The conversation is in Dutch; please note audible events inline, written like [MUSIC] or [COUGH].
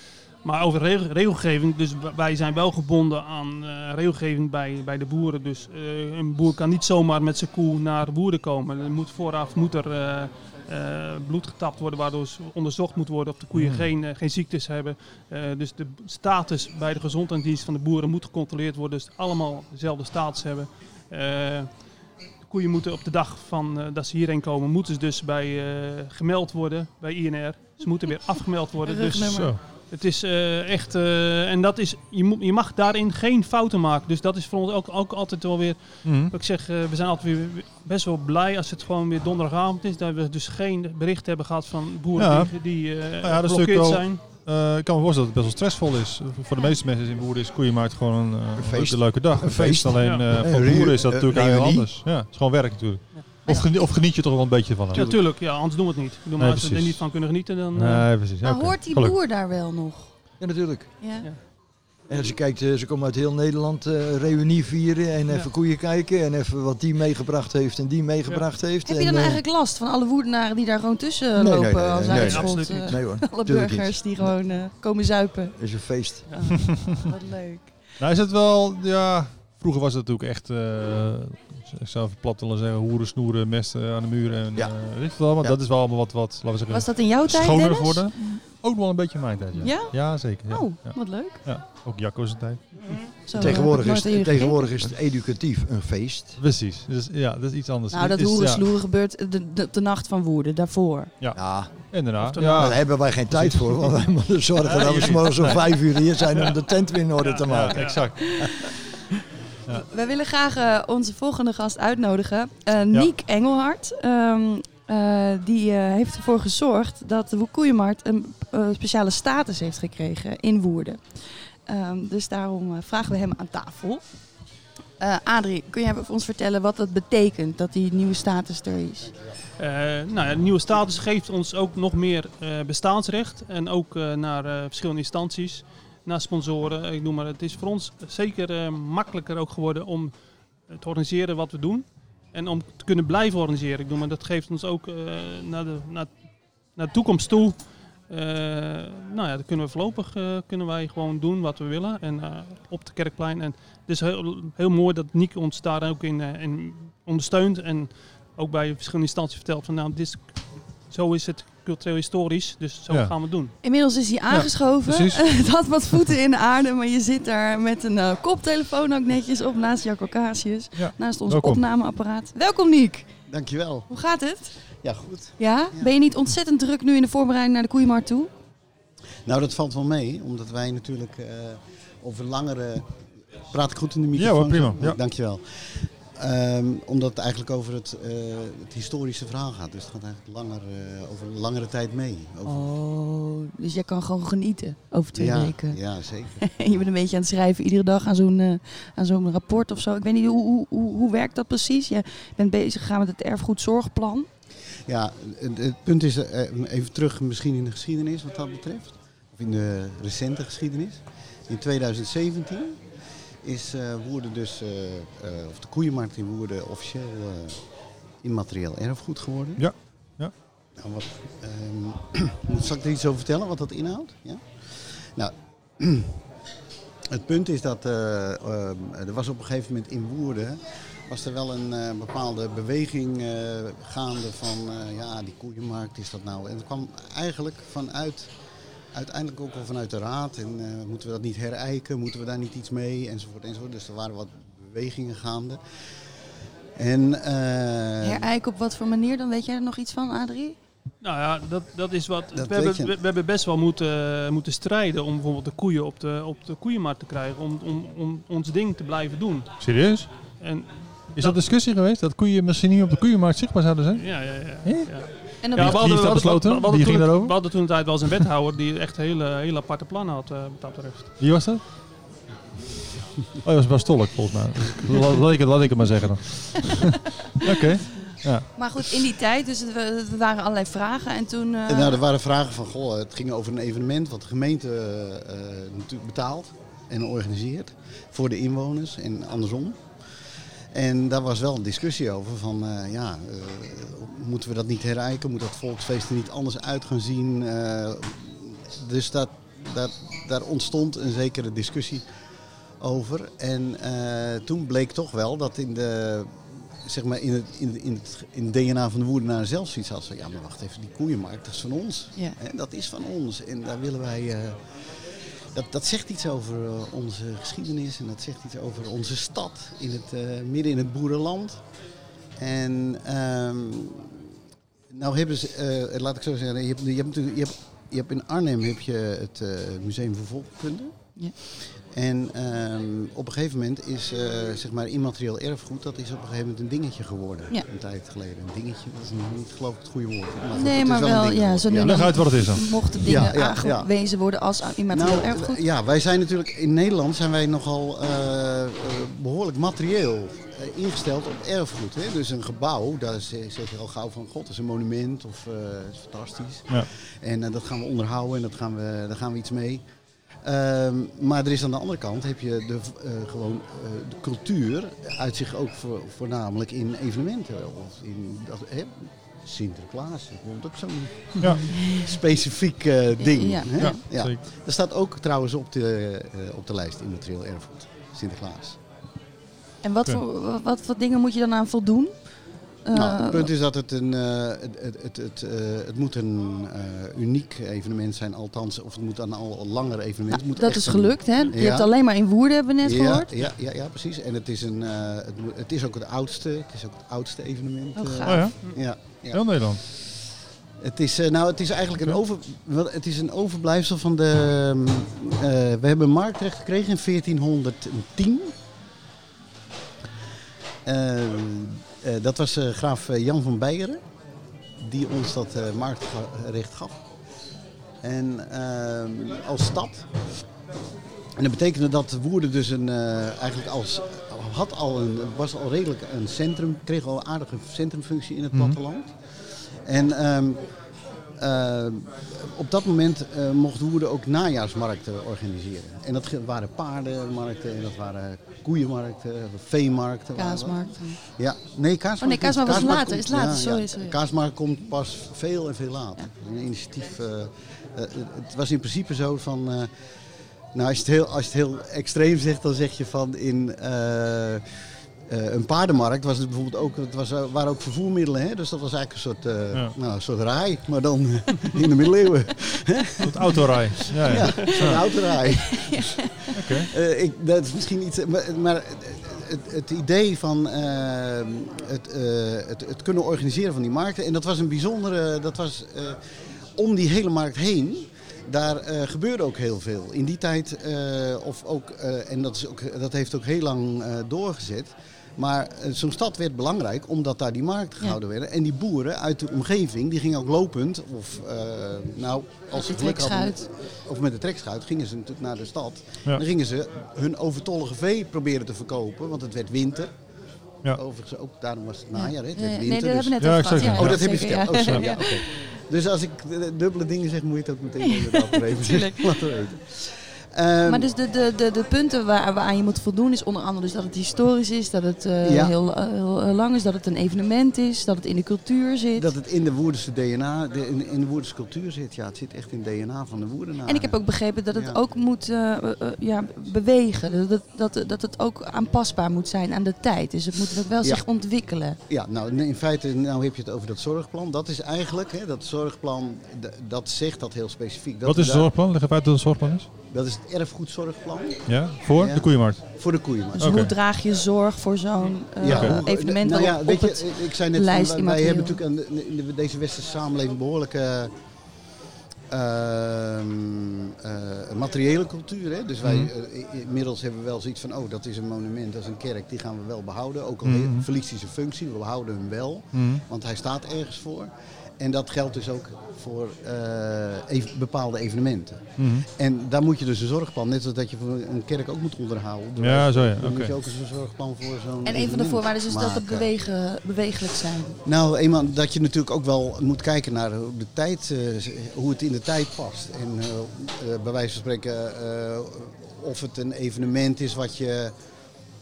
Maar over regel- regelgeving, dus wij zijn wel gebonden aan eh, regelgeving bij, bij de boeren. Dus eh, een boer kan niet zomaar met zijn koe naar de boeren komen. Er moet vooraf moet er bloed getapt worden, waardoor ze onderzocht moet worden of de koeien Hmm. geen, eh, geen ziektes hebben. Eh, dus de status bij de gezondheidsdienst van de boeren moet gecontroleerd worden. Dus allemaal dezelfde status hebben. Eh, de koeien moeten op de dag van, eh, dat ze hierheen komen, moeten ze dus bij, eh, gemeld worden bij INR. Ze moeten weer afgemeld worden. Dus. Zo. Het is eh, echt, eh, en dat is, je, moet, je mag daarin geen fouten maken. Dus dat is voor ons ook, ook altijd wel weer, Mhm. wat ik zeg, eh, we zijn altijd weer best wel blij als het gewoon weer donderdagavond is. Dat we dus geen bericht hebben gehad van boeren Ja. die, die eh dat is wel- zijn. Eh, ik kan me voorstellen dat het best wel stressvol is. Voor de meeste mensen in boeren is koeienmarkt gewoon een, eh, een feest. leuke, leuke dag. Een feest. Alleen Ja. eh, voor boeren is dat natuurlijk reunie. anders. Ja, het is gewoon werk natuurlijk. Of, geniet, of geniet je toch wel een beetje van hem? Ja, natuurlijk. Ja, anders doen we het niet. Maar Nee, als we er niet van kunnen genieten, dan... eh, Nee, precies. Maar Oké, hoort die boer daar wel nog? Ja, natuurlijk. Ja. Ja. En als je kijkt, eh, ze komen uit heel Nederland eh reunie vieren en even koeien kijken en even wat die meegebracht heeft en die meegebracht heeft. Heb je dan eh, eigenlijk last van alle woedenaren die daar gewoon tussen Nee, lopen nee, nee, als nee, uitschot? absoluut eh, niet. Nee hoor, alle tuurlijk niet. burgers die gewoon eh, komen zuipen. Het is een feest. Ja, wat leuk. Nou is het wel, ja... Vroeger was het natuurlijk echt, eh, ik zou even plat willen zeggen, hoeren, snoeren, mesten aan de muren. En, Ja. eh, weet je wel, maar Ja. dat is wel allemaal wat, wat laten we zeggen, Was dat in jouw tijd, schoner Dennis? geworden. Ook wel een beetje mijn tijd, ja. Ja? zeker. Ja. Oh, Ja. wat leuk. Ja. Ook Jacco's tijd. Zo, Tegenwoordig, eh, is, tegenwoordig is het educatief een feest. Precies. Dus ja, dat is iets anders. Nou, dat hoeren ja. sloeren gebeurt de, de, de nacht van woede, daarvoor. Ja, En daarna. Of daarna. Ja, daar hebben wij geen tijd voor. Want wij moeten zorgen dat we 's morgens om vijf uur hier zijn om de tent weer in orde te ja, maken. exact. [LAUGHS] Wij willen graag eh, onze volgende gast uitnodigen. Eh Niek Engelhard. Ehm, eh, die heeft ervoor gezorgd dat de Koeienmarkt een speciale status heeft gekregen in Woerden. Ehm, dus daarom vragen we hem aan tafel. Adrie, kun jij voor ons vertellen wat dat betekent dat die nieuwe status er is? Nou ja, de nieuwe status geeft ons ook nog meer bestaansrecht. En ook naar verschillende instanties, naar sponsoren. Ik noem maar, het is voor ons zeker eh, makkelijker ook geworden om te organiseren wat we doen. En om te kunnen blijven organiseren. Ik bedoel, maar dat geeft ons ook eh, naar, de, naar, naar toekomst toe. eh, nou ja, dan kunnen we voorlopig kunnen wij gewoon doen wat we willen. En op de kerkplein. En het is heel, heel mooi dat Niek ons daar ook in, in ondersteunt. En ook bij verschillende instanties vertelt van nou, dit is, zo is het cultureel historisch. Dus zo Ja. gaan we het doen. Inmiddels is hij aangeschoven. [LAUGHS] het had wat voeten in de aarde, maar je zit daar met een eh, koptelefoon ook netjes op naast Jacco Casius. Ja, Naast ons welkom. opnameapparaat. Welkom Niek. Dankjewel. Hoe gaat het? Ja, goed. Ja? Ben je niet ontzettend druk nu in de voorbereiding naar de koeienmarkt toe? Nou, dat valt wel mee, omdat wij natuurlijk eh, over langere... Praat ik goed in de Ja microfoon? hoor, prima. Ja. Dankjewel. Ehm, omdat het eigenlijk over het, eh, het historische verhaal gaat. Dus het gaat eigenlijk langer, eh, over een langere tijd mee. Over... Oh, dus jij kan gewoon genieten over twee ja, weken. ja, zeker. En [LAUGHS] je bent een beetje aan het schrijven iedere dag aan zo'n eh, aan zo'n rapport of zo. Ik weet niet, hoe, hoe, hoe, hoe werkt dat precies? Je bent bezig gegaan met het erfgoedzorgplan. Ja, het, het punt is even terug misschien in de geschiedenis wat dat betreft. Of in de recente geschiedenis. In 2017 is eh, Woerden dus, eh, eh, of de koeienmarkt in Woerden officieel immaterieel erfgoed geworden. Ja, ja. Nou, wat, ehm, [CLEARS THROAT] moet- zal ik er iets over vertellen wat dat inhoudt? Ja? Nou, [CLEARS THROAT] het punt is dat eh, ehm, er was op een gegeven moment in Woerden was er wel een bepaalde beweging eh, gaande van ja, die koeienmarkt is dat nou. En dat kwam eigenlijk vanuit, uiteindelijk ook wel vanuit de raad. En eh, moeten we dat niet herijken, moeten we daar niet iets mee, enzovoort, enzovoort. Dus er waren wat bewegingen gaande. En, eh, Herijken op wat voor manier dan? Weet jij er nog iets van, Adrie? Nou ja, dat, dat is wat. Dat we, hebben, we, we hebben best wel moeten, moeten strijden om bijvoorbeeld de koeien op de, op de koeienmarkt te krijgen. Om, om, om ons ding te blijven doen. Serieus? En Is dat discussie geweest? Dat koeien misschien niet op de koeienmarkt zichtbaar zouden zijn? ja, ja, ja. Ja. En dan Ja, we hadden- we hadden- besloten? we hadden Wie toen- ging daarover? We hadden toen een tijd wel eens een wethouder die echt hele, hele aparte plannen had eh, wat dat betreft. Wie was dat? Oh, dat was Bas Stolk volgens mij. Laat, laat ik, het, laat ik het maar zeggen dan. [LAUGHS] Oké. Ja. Maar goed, in die tijd, dus er waren allerlei vragen en toen... eh, En nou, er waren vragen van, goh, het ging over een evenement wat de gemeente eh, eh, natuurlijk betaalt en organiseert voor de inwoners en andersom. En daar was wel een discussie over van, eh, ja, eh, moeten we dat niet herijken? Moet dat volksfeest er niet anders uit gaan zien? Eh, dus dat, dat, daar ontstond een zekere discussie over. En toen bleek toch wel dat in de zeg maar in het, in, in het, in het DNA van de Woerdenaar zelf zoiets had van ja, maar wacht even, die koeienmarkt, dat is van ons. Ja. Hè, dat is van ons. En daar willen wij. Dat, dat zegt iets over eh, onze geschiedenis en dat zegt iets over onze stad in het, eh, midden in het boerenland. En ehm, nou hebben ze, eh, laat ik zo zeggen, je hebt, je hebt, je hebt, je hebt in Arnhem heb je het Museum voor Volkenkunde. Ja. En ehm, op een gegeven moment is eh, zeg maar immaterieel erfgoed, dat is op een gegeven moment een dingetje geworden. Ja. Een tijd geleden. Een dingetje, dat is niet geloof ik het goede woord. Maar nee, maar wel, ja, zo nu Ja. en Leg uit wat het is dan. mochten dingen Ja, ja, aangewezen worden als immaterieel Nou, erfgoed. Ja, wij zijn natuurlijk in Nederland zijn wij nogal eh, eh, behoorlijk materieel ingesteld op erfgoed. Hè? Dus een gebouw, daar zeg je al gauw van, god, dat is een monument of eh, dat is fantastisch. Ja. En dat gaan we onderhouden en dat gaan we, daar gaan we iets mee. Ehm, maar er is aan de andere kant heb je de, eh, gewoon eh, de cultuur uit zich ook voor, voornamelijk in evenementen. Of in dat, hè? Sinterklaas, is bijvoorbeeld ook zo'n Ja. [LAUGHS] specifiek eh, ding. Ja. hè? Ja, zeker. Er staat ook trouwens op de, eh, op de lijst immaterieel erfgoed. Sinterklaas. En wat, voor, wat voor dingen moet je dan aan voldoen? Nou, Eh, het punt is dat het een, eh, het, het, het, het, eh, het moet een eh, uniek evenement zijn, althans, of het moet een al langer evenement. Moet dat is een- gelukt, hè? Je Ja. hebt alleen maar in Woerden, hebben we net ja, gehoord. Ja, ja, ja, precies. En het is, een, eh, het, is ook het oudste. Het is ook het oudste evenement. Oh, gaaf. Oh ja? ja, ja. Heel Nederland. Het is, nou, het is eigenlijk een, over, het is een overblijfsel van de. ehm, eh, we hebben marktrecht gekregen in 1410. Eh, dat was eh, graaf eh, Jan van Beieren die ons dat marktrecht gaf. En als stad. En dat betekende dat Woerden dus een, eigenlijk als, had al een, was al redelijk een centrum, kreeg al een aardige centrumfunctie in het Mhm. platteland. En ehm, eh, op dat moment eh, mocht Woerden ook najaarsmarkten organiseren. En dat waren paardenmarkten, en dat waren koeienmarkten, veemarkten. waren dat. Kaasmarkt. Ja, nee, kaasmarkt. Oh nee, kaasmarkt was Kaasmarkt later, komt- is later, ja, sorry, ja. sorry. Kaasmarkt komt pas veel en veel later. Een initiatief. eh, het was in principe zo van. nou, als je, het heel, als je het heel extreem zegt, dan zeg je van in. Eh, eh, een paardenmarkt was het bijvoorbeeld ook, het was, waren ook vervoermiddelen, hè? dus dat was eigenlijk een soort, eh, Ja. nou, een soort rij, maar dan [LAUGHS] in de middeleeuwen. Tot autorij. Ja, ja. Ja, een autorij. [LAUGHS] [LAUGHS] Oké. Eh, ik, dat is misschien iets, maar, maar het, het idee van eh, het, eh, het, het kunnen organiseren van die markten, en dat was een bijzondere, dat was eh, om die hele markt heen. Daar eh, gebeurde ook heel veel. In die tijd, eh, of ook, eh, en dat, is ook, dat heeft ook heel lang eh, doorgezet. Maar eh, zo'n stad werd belangrijk omdat daar die markten gehouden werden. En die boeren uit de omgeving, die gingen ook lopend. Of eh, nou, als ze geluk hadden, trekschuit. of met de trekschuit, gingen ze natuurlijk naar de stad. Ja. Dan gingen ze hun overtollige vee proberen te verkopen, want het werd winter. Ja. Overigens ook, daarom was het Ja. najaar, hè? het werd Ja, winter. nee, dat dus- hebben we net Ja. Oh, dat heb je verteld. Oh, sorry. ja. Ja, oké. [LAUGHS] Dus als ik eh, dubbele dingen zeg, moet je het ook meteen [LAUGHS] even [LAUGHS] laten weten. Ehm, Maar dus de, de, de, de punten waar, waaraan je moet voldoen is onder andere dus dat het historisch is, dat het eh, Ja. heel, eh, heel eh, lang is, dat het een evenement is, dat het in de cultuur zit. dat het in de Woerdense DNA, de, in, in de Woerdense cultuur zit. Ja, het zit echt in het DNA van de Woerdenaren. En ik heb ook begrepen dat het Ja. ook moet ja, bewegen. Dat, dat, dat, het ook aanpasbaar moet zijn aan de tijd. Dus het moet ook wel Ja. zich ontwikkelen. Ja, nou in feite nou heb je het over dat zorgplan. Dat is eigenlijk, hè, dat zorgplan, dat zegt dat heel specifiek. Dat Wat is het zorgplan? Leg even uit wat het zorgplan is. Dat is het erfgoedzorgplan Ja? Voor Ja. de koeienmarkt. voor de koeienmarkt. Dus hoe draag je zorg voor zo'n eh, Ja, evenement nou op, ja, op weet je, het... ik zei net, lijst van, wij, wij hebben natuurlijk in de- deze westerse samenleving behoorlijke ehm, eh, materiële cultuur. Hè? Dus wij, Mhm. eh, inmiddels hebben we wel zoiets van, oh dat is een monument, dat is een kerk, die gaan we wel behouden. Ook al Mhm. verliest hij zijn functie, we behouden hem wel. Mhm. Want hij staat ergens voor. En dat geldt dus ook voor eh, ev- bepaalde evenementen. Mhm. En daar moet je dus een zorgplan, net zoals dat je voor een kerk ook moet onderhouden. Ja, zo ja. Dan moet Oké. je ook eens een zorgplan voor zo'n En een van de voorwaarden is dus dat het bewegen, bewegelijk zijn. Nou, eenmaal dat je natuurlijk ook wel moet kijken naar hoe, de tijd, eh, hoe het in de tijd past. En eh, eh, bij wijze van spreken, eh, of het een evenement is wat je...